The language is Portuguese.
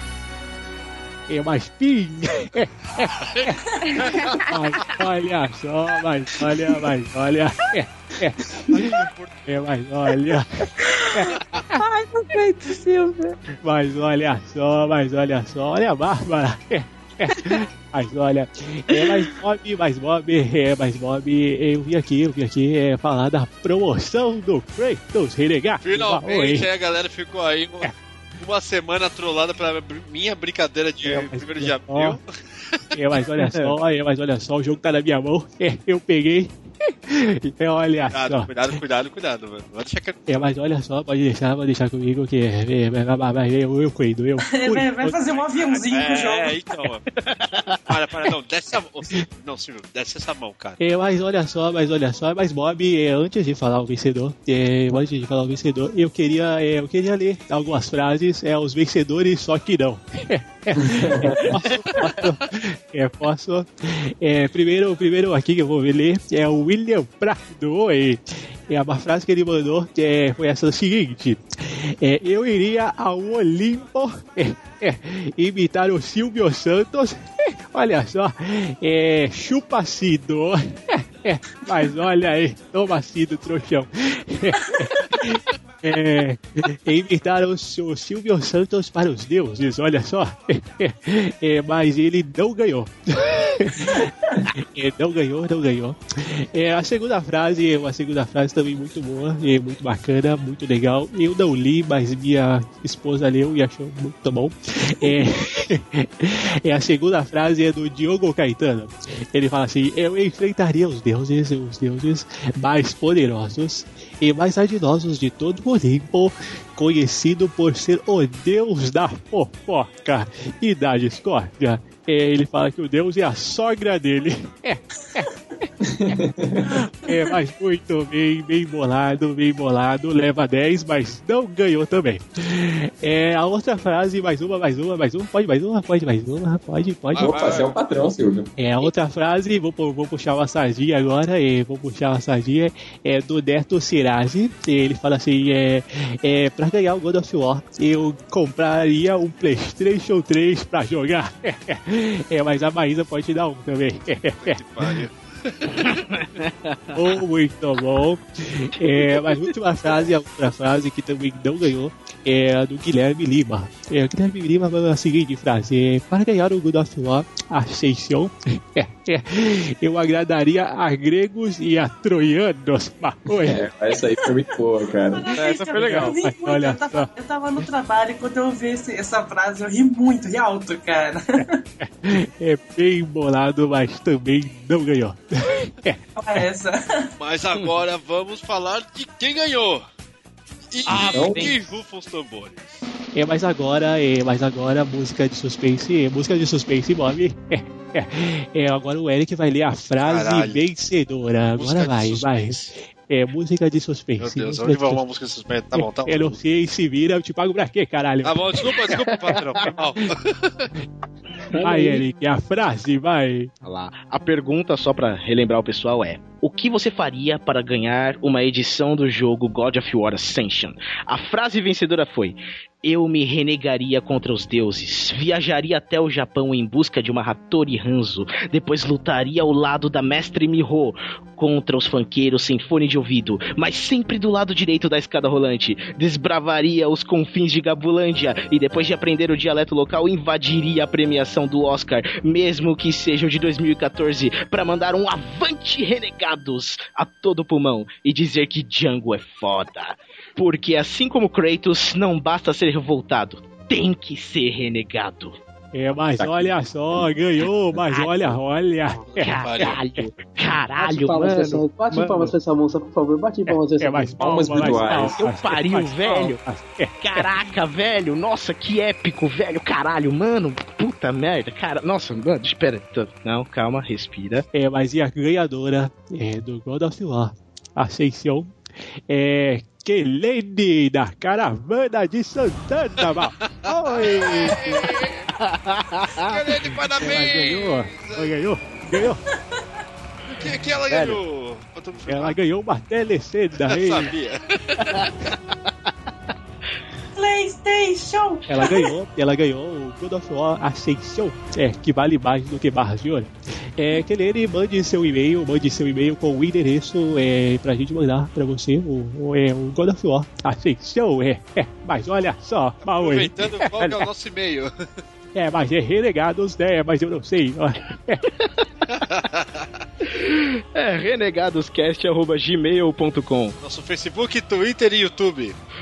É uma espinha. mas olha só, mas olha, mas olha. É, é, é, mas olha. Ai, meu Deus do céu, velho. Mas olha só, mas olha só, olha a Bárbara. Mas olha, é mais Bob, mais Bob, é mais Bob. Eu vim aqui, eu vim aqui é, falar da promoção do Kratos Renegados. Finalmente aí a galera ficou aí uma, uma semana trollada pra br- minha brincadeira de 1 de abril. É, mas olha só, é, mas olha só, o jogo tá na minha mão. É, eu peguei. É, olha Cuidado, só. cuidado, cuidado, cuidado, mano. Não deixa que... É, mas olha só, pode deixar, pode deixar comigo que é, é, é, é, é, eu, eu cuido, eu cuido. Vai, vai fazer um aviãozinho É, pro jogo. É, então, mano. Para, para, não, desce a mão. Ô, Silvio, Não, Silvio, desce essa mão, cara. É, mas olha só, mas olha só, mas Bob, é, antes de falar o vencedor, é, antes de falar o vencedor, eu queria, é, eu queria ler algumas frases, é, os vencedores só que não. É, posso. É, primeiro, primeiro aqui que eu vou ler é o William Prado. E é uma frase que ele mandou é, foi essa seguinte: é, Eu iria ao Olimpo é, é, imitar o Silvio Santos. olha só, é, chupa Cido. É, mas olha aí, toma Cido, trouxão. É, invitaram o seu Silvio Santos para os deuses, olha só. É, mas ele não ganhou. É, não ganhou, não ganhou. É, a segunda frase é uma segunda frase também muito boa, é muito bacana, muito legal. Eu não li, mas minha esposa leu e achou muito bom. É, é, a segunda frase é do Diogo Caetano. Ele fala assim: Eu enfrentaria os deuses, os deuses mais poderosos e mais ardilosos de todo o Olimpo, conhecido por ser o deus da fofoca e da discórdia. É, ele fala que o deus é a sogra dele. É, mas muito bem, bem bolado, bem bolado. Leva 10, mas não ganhou também. É, a outra frase, mais uma, mais uma, mais uma. Pode mais uma, pode mais uma, pode, pode. Opa, você é o patrão, Silvio. É, a outra frase, vou, pu- vou puxar uma sardinha agora, é, vou puxar uma sardinha, é do Neto Sirage. Ele fala assim: é, é, pra ganhar o God of War, eu compraria um PlayStation 3 pra jogar. É, mas a Maísa pode te dar um também. Oh, muito bom. É, mas a última frase, a outra frase que também não ganhou, é a do Guilherme Lima. É, o Guilherme Lima mandou a seguinte frase: é, Para ganhar o God of War Ascensão, é, é, eu agradaria a gregos e a troianos. Mas, oi. É, essa aí foi muito boa, cara. Caraca, Essa foi eu legal, ri mas muito, olha eu, tava, eu tava no trabalho e quando eu vi esse- essa frase, eu ri muito, ri alto, cara. É bem bolado, mas também não ganhou. Olha Ah, essa. Mas agora vamos falar de quem ganhou. E, Ah, e então- quem rufa os tambores. É, mas agora, é, mas agora música de suspense, é, música de suspense, Bob. É, agora o Eric vai ler a frase Caralho. vencedora. Música Agora de vai, vai. É, música de suspense. Meu Deus, música onde de vai uma suspense. música de suspense? Tá bom, tá bom. Eu não sei, se vira, eu te pago pra quê, caralho? Tá bom, desculpa, desculpa, patrão. Foi mal. Vai, Eric, a frase, vai. Olha lá. A pergunta, só pra relembrar o pessoal, é: O que você faria para ganhar uma edição do jogo God of War Ascension? A frase vencedora foi: Eu me renegaria contra os deuses, viajaria até o Japão em busca de uma Hattori Hanzo, depois lutaria ao lado da Mestre Miho contra os funkeiros sem fone de ouvido, mas sempre do lado direito da escada rolante, desbravaria os confins de Gabulândia e depois de aprender o dialeto local, invadiria a premiação do Oscar, mesmo que seja o de 2014, para mandar um avante renegados a todo pulmão e dizer que Django é foda. Porque assim como Kratos, não basta ser revoltado, tem que ser renegado. É, mas Tá olha só, ganhou, mas olha, olha. Caralho, caralho, Bate palmas, mano. pessoal. Bate Mano. palmas pra essa moça, por favor. Bate palmas pra essa É mais moça. palmas, Palmas mais virtuais. palmas. É, Eu pariu, Mais velho. palmas. Caraca, velho, nossa, que épico, velho, caralho, mano, puta merda, cara, nossa, mano, espera, tô- não, calma, respira. É, mas e a ganhadora é, do God of War, Ascensão, é Kelene da Caravana de Santana. Mal. Oi! Kelene, Ela parabéns! ganhou, ela ganhou, ganhou. O que, que ela Velho. ganhou? Eu tô me Ela ganhou uma telecena, Eu hein? sabia. PlayStation! Ela ganhou, ela ganhou o God of War Ascension, é, que vale mais do que barras de ouro. É, Kelene, mande seu e-mail, mande seu e-mail com o endereço é, pra gente mandar pra você o, o, é, o God of War Ascension, é, é, mas olha só, Maui. Aproveitando qual que é o nosso e-mail. É, mas é renegados, né? Mas eu não sei. É, renegadoscast.gmail.com Nosso Facebook, Twitter e YouTube.